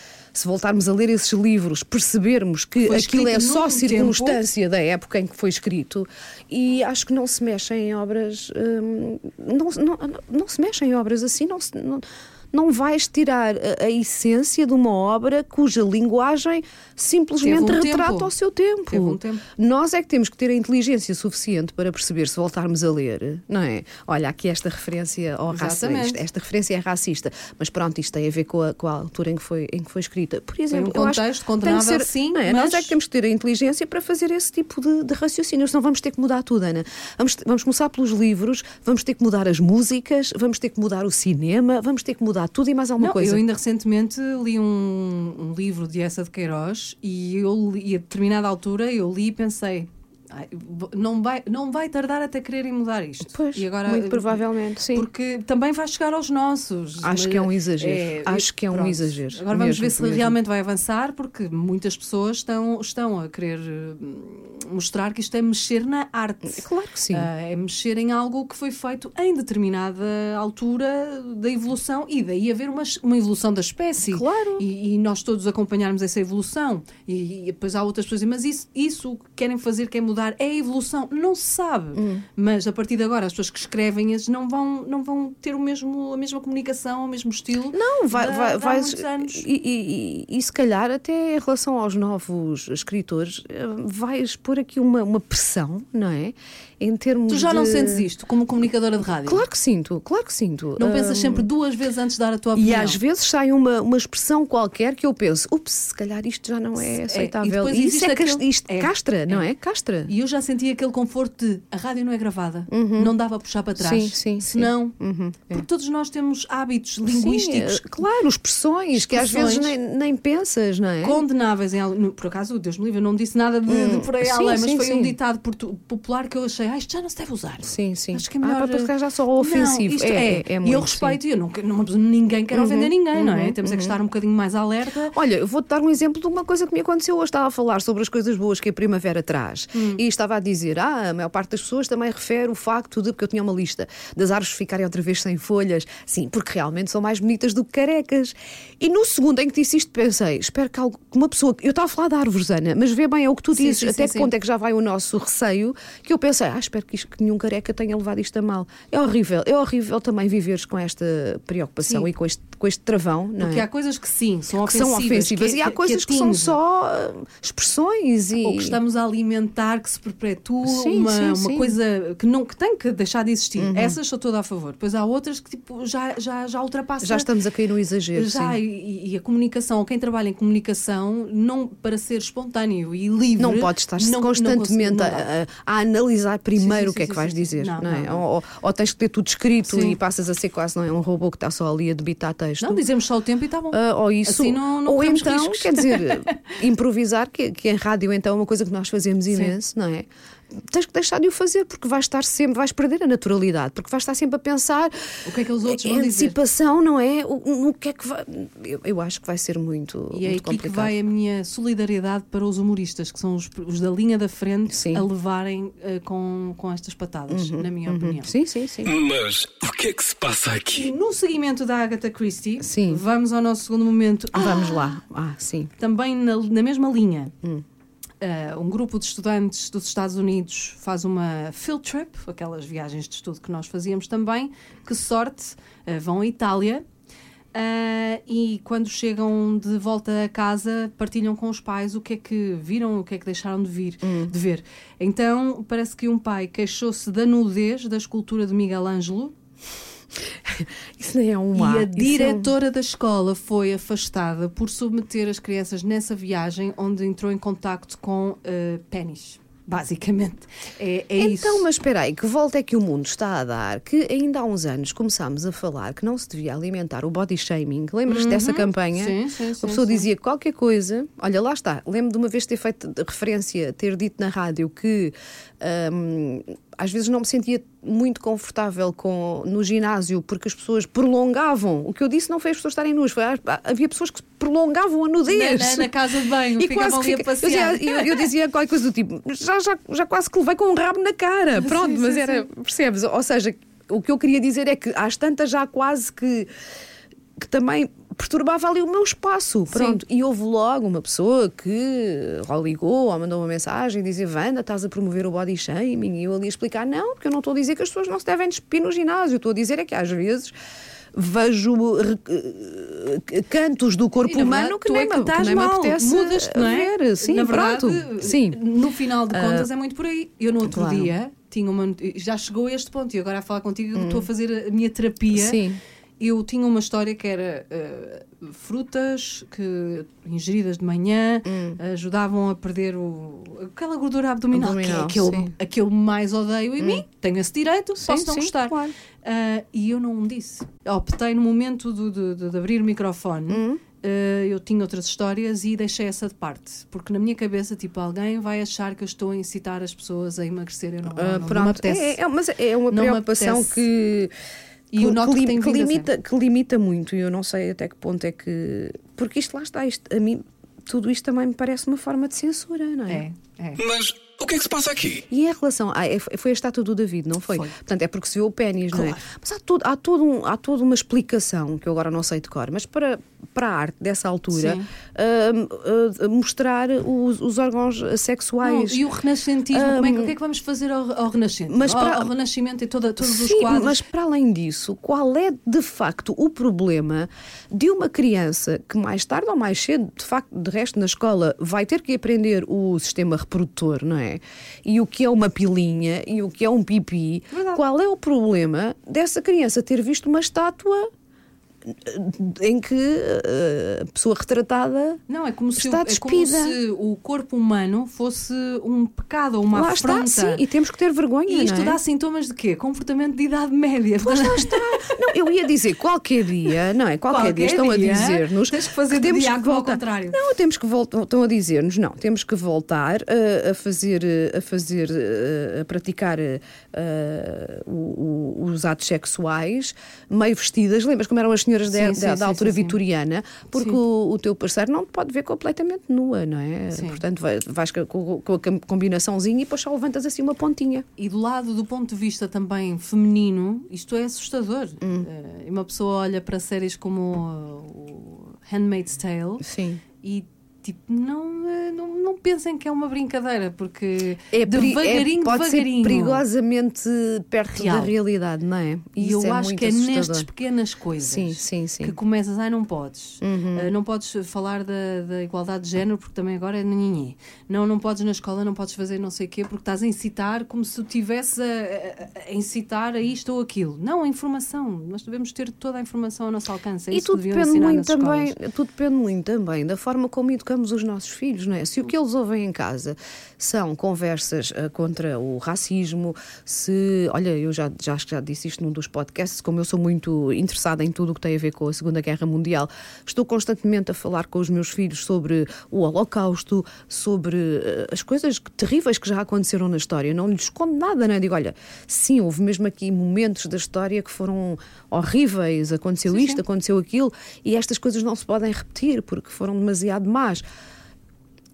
Se voltarmos a ler esses livros, percebermos que Foi aquilo é escrito só num circunstância da época em que foi escrito, e acho que não se mexem em obras. hum, não, não, não se mexem em obras assim, não se. Não, não vais tirar a, a essência de uma obra cuja linguagem simplesmente Teve um retrata tempo. o seu tempo. Teve um tempo. Nós é que temos que ter a inteligência suficiente para perceber se voltarmos a ler, não é? Olha, aqui esta referência ao racismo, Exatamente. esta, esta referência é racista, mas pronto, isto tem a ver com a, com a altura em que foi, em que foi escrita. Por exemplo, eu acho que um tem que contexto condenável, ser- sim, não é? Nós é mas- que temos que ter a inteligência para fazer esse tipo de, de raciocínio, senão vamos ter que mudar tudo, Ana. Vamos, te- vamos começar pelos livros, vamos ter que mudar as músicas, vamos ter que mudar o cinema, vamos ter que mudar tudo e mais alguma Não, coisa. Eu ainda recentemente li um, um livro de Essa de Queiroz e, eu li- e a determinada altura eu li e pensei. "Ai, vo- Não vai, não vai tardar até quererem mudar isto. Pois, e agora, muito eh, provavelmente, sim. Porque também vai chegar aos nossos. Acho mas, que é um exagero. eh, Acho que é um pronto. exagero. Agora vamos Mesmo, ver se mesmo. realmente vai avançar, porque muitas pessoas estão, estão a querer eh, mostrar que isto é mexer na arte. Claro que sim. Ah, é mexer em algo que foi feito em determinada altura da evolução e daí haver uma, uma evolução da espécie. Claro. E, e nós todos acompanharmos essa evolução. E, e depois há outras pessoas que dizem, mas isso, isso o que querem fazer, querem mudar, é a evolução. Não se sabe. Hum. Mas a partir de agora, as pessoas que escrevem as não vão, não vão ter o mesmo, a mesma comunicação, o mesmo estilo. Não, vai, da- vai, de há vai- muitos anos. E, e- e- e se calhar até em relação aos novos escritores, eh, vais pôr aqui uma, uma pressão, não é? Em termos Tu já não de- sentes isto como comunicadora de rádio? Claro que sinto, claro que sinto. Não Ah, pensas sempre duas vezes antes de dar a tua E opinião? às vezes sai uma, uma expressão qualquer que eu penso, ups, se calhar isto já não é e aceitável. depois E existe isso é, cas- aquele- isto é, castra, não é? Castra. E eu já senti aquele conforto de a rádio não é gravada, não dava a puxar para trás. Uhum. Sim, sim, sim. Senão, é. porque todos nós temos hábitos Sim, linguísticos eh, claro, expressões, que às vezes nem, Expressões. nem pensas, não é? Hum. condenáveis em algo. no- Por acaso, Deus me livre, eu não disse nada de, de por aí Sim, além, mas sim, foi sim. um ditado portu- popular que eu achei, ah, isto já não se deve usar. Sim, sim. Acho que é Ah, melhor. para ficar já só Não, ofensivo. isto É, é, é e muito, eu sim. Uhum, respeito, e eu não, não, ninguém quer ofender ninguém, não é? Temos é que estar um bocadinho mais alerta. Olha, eu vou-te dar um exemplo de uma coisa que me aconteceu hoje. Estava a falar sobre as coisas boas que a primavera traz. Hum. E estava a dizer, ah, a maior parte das pessoas também refere o facto de, porque eu tinha uma lista, das árvores ficarem outra vez sem folhas. Sim, porque realmente são mais bonitas do que carecas. E no segundo em que disse isto, pensei, espero que algo- que uma pessoa. Eu estava a falar de árvores, Ana, mas vê bem é o que tu Sim, dizes, sim, até sim, que sim. ponto é que já vai o nosso receio, que eu pensei, ah, espero que, isto, que nenhum careca tenha levado isto a mal. É horrível, é horrível também viveres com esta preocupação Sim. e com este, com este travão, não Porque é? há coisas que sim, são que ofensivas. são ofensivas que- é e há que coisas que, são atingem. só ah, expressões e ou que estamos a alimentar, que se perpetua Sim, uma, sim, uma sim. Uhum. coisa que, não, que tem que deixar de existir. Essas sou toda a favor. Depois há outras que tipo, já, já, já ultrapassam. já estamos a cair no exagero. Já, é sim. e, e a comunicação, ou quem trabalha em comunicação, não para ser espontâneo e livre. Não pode estar não- não constantemente consigo- não dá. a, a- a analisar primeiro sim, o que é sim, que vais sim, sim. dizer, Não, não é? não, não. Ou, ou tens que ter tudo escrito Sim. e passas a ser quase não é um robô que está só ali a debitar texto. Não, dizemos só o tempo e está bom. Ah, ou isso, Assim não- não ou corremos então, riscos. quer dizer, improvisar, que, que em rádio então é uma coisa que nós fazemos imenso, não é? Tens que deixar de o fazer, porque vais estar sempre, vais perder a naturalidade, porque vais estar sempre a pensar O que é que os outros é vão dizer? antecipação, não é? O, o que é que vai. Eu, eu acho que vai ser muito, E muito é aqui complicado. que vai a minha solidariedade para os humoristas, que são os, os da linha da frente, Sim. Uhum, a levarem eh, com, com estas patadas, na minha opinião. Sim, sim, sim. Mas o que é que se passa E aqui? no seguimento da Agatha Christie, Sim. vamos ao nosso segundo momento. Vamos lá. Ah, sim. Também na, na mesma linha. Ah, um grupo de estudantes dos Estados Unidos faz uma field trip, aquelas viagens de estudo que nós fazíamos também. Que sorte! Ah, vão à Itália. ah, e quando chegam de volta a casa, partilham com os pais o que é que viram, o que é que deixaram de, vir, de ver. Então, parece que um pai queixou-se da nudez da escultura de Miguel Ângelo Isso nem é um e A. a isso é um- diretora da escola foi afastada por submeter as crianças nessa viagem onde entrou em contacto com eh, pênis. Basicamente. É, é Então, isso. mas espera aí, que volta é que o mundo está a dar? Que ainda há uns anos começámos a falar que não se devia alimentar o body shaming. Lembras-te dessa campanha? Uhum. Sim, sim, A sim, pessoa sim. dizia qualquer coisa. Olha, lá está. Lembro de uma vez ter feito de- referência, ter dito na rádio que hum, às vezes não me sentia muito confortável com, no ginásio porque as pessoas prolongavam. O que eu disse não foi as pessoas estarem nuas, foi, ah, havia pessoas que prolongavam a nudez. Na- na- na casa de banho, E ficavam quase que ali a fica- eu dizia- passear. eu, eu dizia qualquer coisa do tipo, já, já, já quase que levei com um rabo na cara. Pronto, sim, mas sim, era, percebes? Ou seja, o que eu queria dizer é que às tantas já quase que, que também perturbava ali o meu espaço. Pronto. E houve logo uma pessoa que ou ligou ou mandou uma mensagem e dizia: Wanda, estás a promover o body shaming? E eu ali a explicar: não, porque eu não estou a dizer que as pessoas não se devem despir no ginásio, estou a dizer é que às vezes. vejo eh, cantos do corpo E, na humano verdade, que tu nem, é me- que estás nem me mal, apetece eh, mudas, não é? ver. Sim, Na pronto. verdade, Sim. Ah. no final de contas é muito por aí. Eu no outro Claro. dia tinha uma not- já chegou a este ponto e agora a falar contigo eu estou a fazer a minha terapia. Hum. Sim. Eu tinha uma história que era eh, frutas que ingeridas de manhã Hum. ajudavam a perder o, aquela gordura abdominal, Abdominal, que é a que, eu, sim. Hum. a que eu mais odeio em mim. Tenho esse direito, posso não sim, gostar. claro. Ah, e eu não disse. Optei no momento do- do- de, de abrir o microfone. Hum. ah, eu tinha outras histórias e deixei essa de parte. Porque na minha cabeça, tipo, alguém vai achar que eu estou a incitar as pessoas a emagrecer. Eu não, Ah, não, não, me pronto, apetece. É, é- mas é uma Não me preocupação apetece. que, E eu noto que lim- tem vindo a limita, que limita muito e eu não sei até que ponto é que. Porque isto lá está, isto, a mim tudo isto também me parece uma forma de censura, não é? É, é. Mas o que é que se passa aqui? E em relação. Ah, é- foi a estátua do David, não foi? Foi. Portanto, é porque se viu o pênis, não é? Claro. Mas há, todo, há, todo um- há toda uma explicação que eu agora não sei de cor, mas para, para a arte dessa altura, Sim. ah, ah, mostrar os, os órgãos Não, sexuais. e o renascentismo, como é que, o que é que vamos fazer ao, ao renascimento? hum, mas ao, para- ao renascimento e toda, todos os Sim, quadros. mas para além disso, qual é de facto o problema de uma criança que mais tarde ou mais cedo, de facto, de resto na escola, vai ter que aprender o sistema reprodutor, não é? E o que é uma pilinha e o que é um pipi. Verdade. Qual é o problema dessa criança ter visto uma estátua eh, em que eh, a pessoa retratada Não, é como, se, o- Está é como despida. se o corpo humano fosse um pecado ou uma lá afronta. está? Sim, e temos que ter vergonha. E isto não é? dá sintomas de quê? Comportamento de idade média. Lá está. Não, eu ia dizer qualquer dia, não é? Qualquer, Qualquer dia estão a dia, dizer-nos. tens que fazer do diácono ao contrário. Não, temos que voltar. Estão a dizer-nos, não, temos que voltar eh, a fazer, eh, a, fazer eh, a praticar eh, eh, o- o- os atos sexuais meio vestidas. Lembras como eram as senhoras da- Sim, sim, da, da sim, altura sim, sim. vitoriana? Porque Sim. o, o teu parceiro não te pode ver completamente nua, não é? Sim. Portanto, vai- vais com, com- com a combinaçãozinha e depois só levantas assim uma pontinha. E do lado do ponto de vista também feminino, isto é assustador. Hum. Eh, uma pessoa olha para séries como uh, o Handmaid's Tale Sim. e tipo, não, eh, não, não pensem que é uma brincadeira, porque é peri- é- devagarinho, pode devagarinho. ser perigosamente perto Real. da realidade, não é? E eu Isso é acho muito que é assustador. nestas pequenas coisas Sim, sim, sim. Uhum. que começas, ai, não podes. Ah, não podes falar da, da igualdade de género porque também agora é ninguém. Não, não podes na escola, não podes fazer não sei o quê porque estás a incitar como se estivesse a, a- a incitar a isto ou aquilo. Não, a informação. Nós devemos ter toda a informação ao nosso alcance. É E isso que tudo deviam depende, ensinar nas muito também, escolas. tudo depende muito também da forma como educamos os nossos filhos, não é? Se o que eles ouvem em casa são conversas ah, contra o racismo, se. Olha, eu já, já acho que já disse isto num dos podcasts, como eu sou muito interessada em tudo o que tem a ver com a Segunda Guerra Mundial, estou constantemente a falar com os meus filhos sobre o Holocausto, sobre ah, as coisas que- terríveis que já aconteceram na história. Não lhes escondo nada, não é? Digo, olha, sim, houve mesmo aqui momentos da história que foram horríveis, aconteceu Sim, isto, sim. aconteceu aquilo, e estas coisas não se podem repetir porque foram demasiado más.